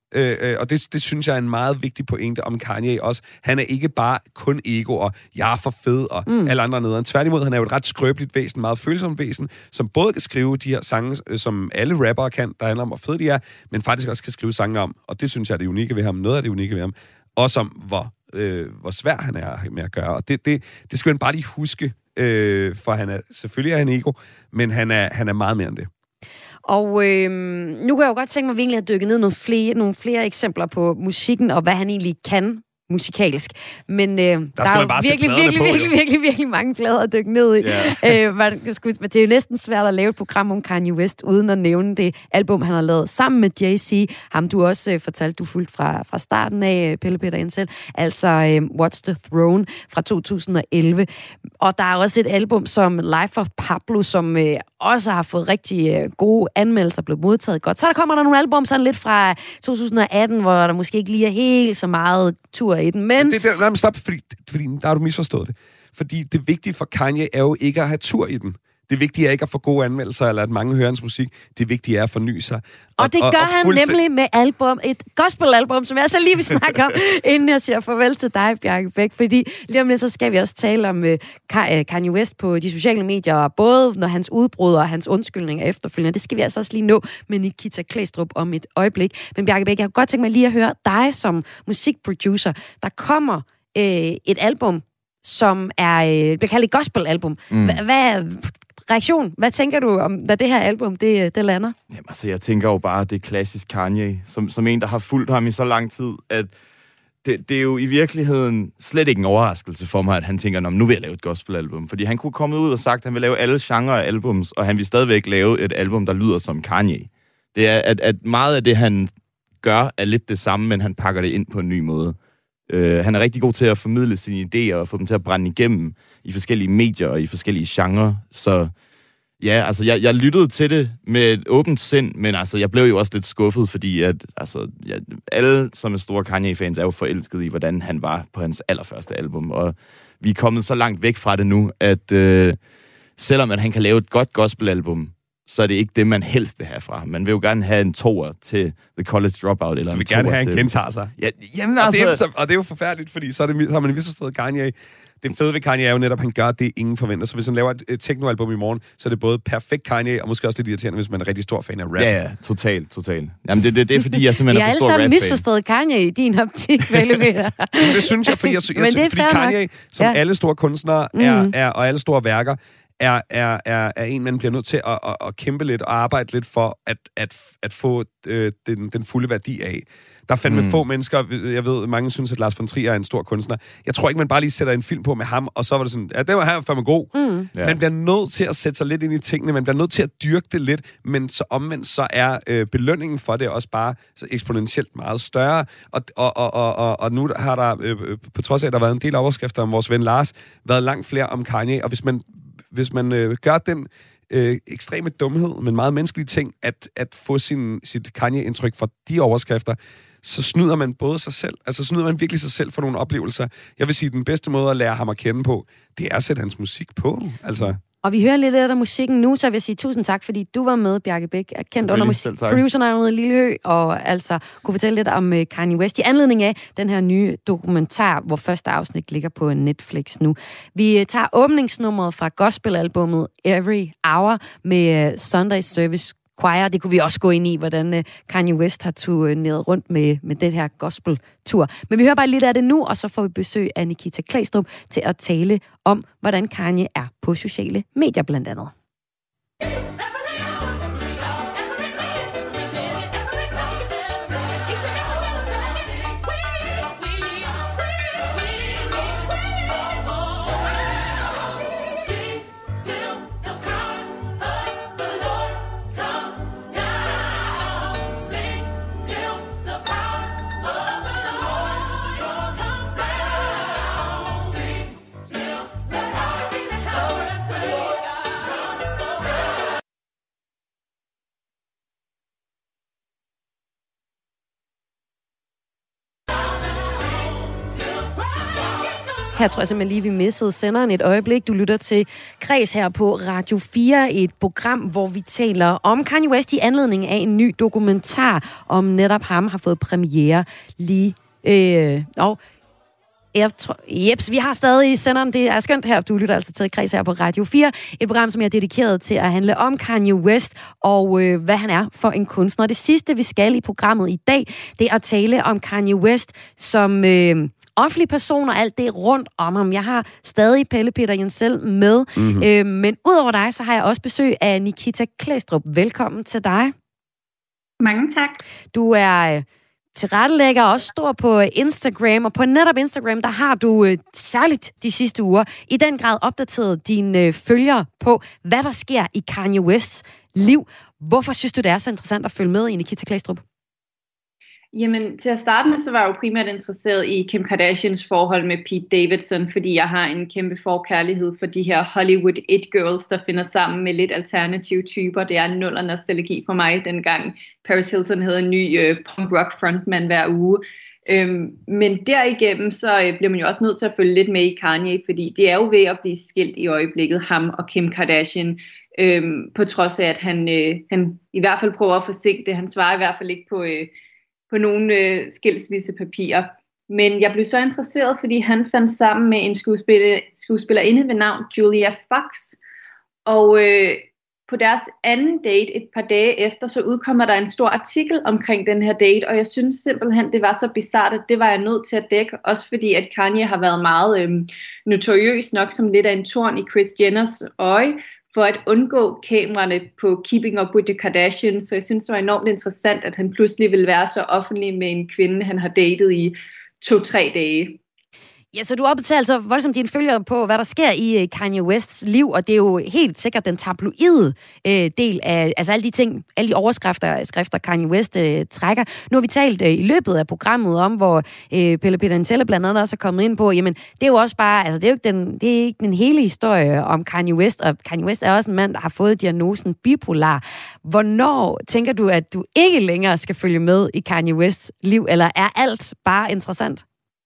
Øh, øh, og det, det synes jeg er en meget vigtig pointe om Kanye også. Han er ikke bare kun ego, og jeg er for fed, og mm. alle andre nederen. Tværtimod, han er jo et ret skrøbeligt væsen, meget følsomt væsen, som både kan skrive de her sange, øh, som alle rappere kan, der handler om, hvor fede de er, men faktisk også kan skrive sange om, og det synes jeg er det unikke ved ham, noget af det unikke ved ham, også om, hvor, øh, hvor svær han er med at gøre. Og det, det, det skal man bare lige huske, øh, for han er, selvfølgelig er han ego, men han er, han er meget mere end det. Og øh, nu kan jeg jo godt tænke mig, at vi egentlig har dykket ned nogle flere, nogle flere eksempler på musikken, og hvad han egentlig kan musikalsk. Men øh, der, der er jo virkelig, virkelig, på, jo. virkelig, virkelig, virkelig mange plader at dykke ned i. Ja. Øh, man, det er jo næsten svært at lave et program om Kanye West, uden at nævne det album, han har lavet sammen med Jay-Z. Ham du også øh, fortalte, du fulgte fra, fra starten af, øh, Pelle Peter Indsel. Altså øh, What's the Throne fra 2011. Og der er også et album som Life of Pablo, som øh, også har fået rigtig øh, gode anmeldelser, blevet modtaget godt. Så der kommer der nogle album sådan lidt fra 2018, hvor der måske ikke lige er helt så meget tur i den. Men Det, det, nej, men stop, fordi, fordi der har du misforstået det. Fordi det vigtige for Kanye er jo ikke at have tur i den. Det vigtige er ikke at få gode anmeldelser, eller at mange hører hans musik. Det vigtige er at forny sig. Og det gør han fuldstæ- nemlig med album, et gospelalbum, som jeg så lige vil snakke om, inden jeg siger farvel til dig, Bjarke Bæk. Fordi lige om lidt, så skal vi også tale om uh, Kanye West på de sociale medier, og både når hans udbrud og hans undskyldning er efterfølgende. Det skal vi altså også lige nå med Nikita Klæstrup om et øjeblik. Men Bjarke Bæk, jeg kunne godt tænke mig lige at høre dig som musikproducer. Der kommer øh, et album, som er, øh, bliver kaldt et gospelalbum. Mm. Hvad reaktion? Hvad tænker du om, da det her album, det, det lander? Jamen, altså, jeg tænker jo bare, at det er klassisk Kanye, som, som en, der har fulgt ham i så lang tid, at det, det er jo i virkeligheden slet ikke en overraskelse for mig, at han tænker, nu vil jeg lave et gospelalbum. Fordi han kunne komme ud og sagt, at han vil lave alle genrer af albums, og han vil stadigvæk lave et album, der lyder som Kanye. Det er, at, at meget af det, han gør, er lidt det samme, men han pakker det ind på en ny måde. Øh, han er rigtig god til at formidle sine idéer og få dem til at brænde igennem i forskellige medier og i forskellige genrer. Så ja, altså jeg, jeg lyttede til det med et åbent sind, men altså jeg blev jo også lidt skuffet, fordi at altså, ja, alle, som er store Kanye-fans, er jo forelskede i, hvordan han var på hans allerførste album. Og vi er kommet så langt væk fra det nu, at øh, selvom at han kan lave et godt gospelalbum, så er det ikke det, man helst vil have fra ham. Man vil jo gerne have en toer til The College Dropout. Eller Du vil en gerne have en til... gentager sig. Ja, jamen Og, det er, altså... så- og det er jo forfærdeligt, fordi så, er det, så har man misforstået Kanye. Det fede ved Kanye er jo netop, at han gør det, ingen forventer. Så hvis han laver et, et technoalbum i morgen, så er det både perfekt Kanye, og måske også lidt irriterende, hvis man er en rigtig stor fan af rap. Ja, ja, totalt, totalt. Jamen, det, det, det er fordi, jeg simpelthen har er for alle stor sammen rap-fan. misforstået Kanye i din optik. Men det synes jeg, fordi, jeg, jeg, Men det er jeg, fordi fair nok. Kanye, som Ja. alle store kunstnere er, Mhm. er, og alle store værker, er, er, er, er en, man bliver nødt til at, at, at kæmpe lidt og arbejde lidt for at, at, at få øh, den, den fulde værdi af. Der er fandme Mm. få mennesker, jeg ved, mange synes, at Lars von Trier er en stor kunstner. Jeg tror ikke, man bare lige sætter en film på med ham, og så var det sådan, ja, det var her fandme god. Mm. Ja. Ja. Man bliver nødt til at sætte sig lidt ind i tingene, man bliver nødt til at dyrke det lidt, men så omvendt så er øh, belønningen for det også bare så eksponentielt meget større. Og, og, og, og, og, og nu har der, øh, øh, på trods af, at der har været en del overskrifter om vores ven Lars, været langt flere om Kanye, og hvis man, hvis man øh, gør den øh, ekstreme dumhed, men meget menneskelige ting, at, at få sin, sit Kanye-indtryk fra de overskrifter, så snyder man både sig selv, altså snyder man virkelig sig selv for nogle oplevelser. Jeg vil sige, at den bedste måde at lære ham at kende på, det er at sætte hans musik på. Altså, Og vi hører lidt af musikken nu, så jeg vil sige tusind tak, fordi du var med, Bjarke Bæk, er kendt under musik. Producernavnet Lillehø, og altså kunne fortælle lidt om uh, Kanye West i anledning af den her nye dokumentar, hvor første afsnit ligger på Netflix nu. Vi uh, tager åbningsnummeret fra gospelalbummet Every Hour med uh, Sunday Service Choir. Det kunne vi også gå ind i, hvordan øh, Kanye West har turneret rundt med, med den her gospel-tur. Men vi hører bare lidt af det nu, og så får vi besøg af Nikita Klæstrup til at tale om, hvordan Kanye er på sociale medier blandt andet. Her tror jeg simpelthen lige, vi missede senderen et øjeblik. Du lytter til Kres her på Radio 4, et program, hvor vi taler om Kanye West i anledning af en ny dokumentar om netop ham, har fået premiere lige... Øh, og jeg tror, jeps, vi har stadig senderen. Det er skønt her. Du lytter altså til Kreds her på Radio 4. Et program, som jeg er dedikeret til at handle om Kanye West og øh, hvad han er for en kunstner. Det sidste, vi skal i programmet i dag, det er at tale om Kanye West som øh, offentlig person og alt det rundt om ham. Jeg har stadig Pelle Peter Jensel med. Mm-hmm. Øh, men udover dig, så har jeg også besøg af Nikita Klæstrup. Velkommen til dig. Mange tak. Du er... Øh, tilrettelægger også stor på Instagram, og på netop Instagram, der har du øh, særligt de sidste uger i den grad opdateret dine øh, følgere på, hvad der sker i Kanye Wests liv. Hvorfor synes du, det er så interessant at følge med i Nikita Klæstrup? Jamen, til at starte med, så var jeg jo primært interesseret i Kim Kardashians forhold med Pete Davidson, fordi jeg har en kæmpe forkærlighed for de her Hollywood it girls, der finder sammen med lidt alternative typer. Det er nuller nostalgi for mig, dengang Paris Hilton havde en ny øh, punk rock frontman hver uge. Øhm, men derigennem, så øh, bliver man jo også nødt til at følge lidt med i Kanye, fordi det er jo ved at blive skilt i øjeblikket, ham og Kim Kardashian. Øhm, på trods af, at han, øh, han i hvert fald prøver at forsinke det. Han svarer i hvert fald ikke på... Øh, på nogle øh, skilsmissepapirer. Men jeg blev så interesseret, fordi han fandt sammen med en skuespiller, skuespillerinde ved navn Julia Fox. Og øh, på deres anden date et par dage efter, så udkommer der en stor artikel omkring den her date, og jeg synes simpelthen, det var så bizart, at det var jeg nødt til at dække, også fordi at Kanye har været meget øh, notoriøs nok som lidt af en torn i Chris Jenners øje, for at undgå kameraerne på Keeping Up with the Kardashians. Så jeg synes, det var enormt interessant, at han pludselig ville være så offentlig med en kvinde, han har datet i to-tre dage. Ja, så du opdaterer altså voldsomt dine følgere på, hvad der sker i øh, Kanye Wests liv, og det er jo helt sikkert den tabloide øh, del af, altså alle de ting, alle de overskrifter, skrifter Kanye West øh, trækker. Nu har vi talt øh, i løbet af programmet om, hvor øh, Pelle Peter Nintella blandt andet også er kommet ind på, jamen det er jo også bare, altså det er jo ikke den, det er ikke den hele historie om Kanye West, og Kanye West er også en mand, der har fået diagnosen bipolar. Hvornår tænker du, at du ikke længere skal følge med i Kanye Wests liv, eller er alt bare interessant?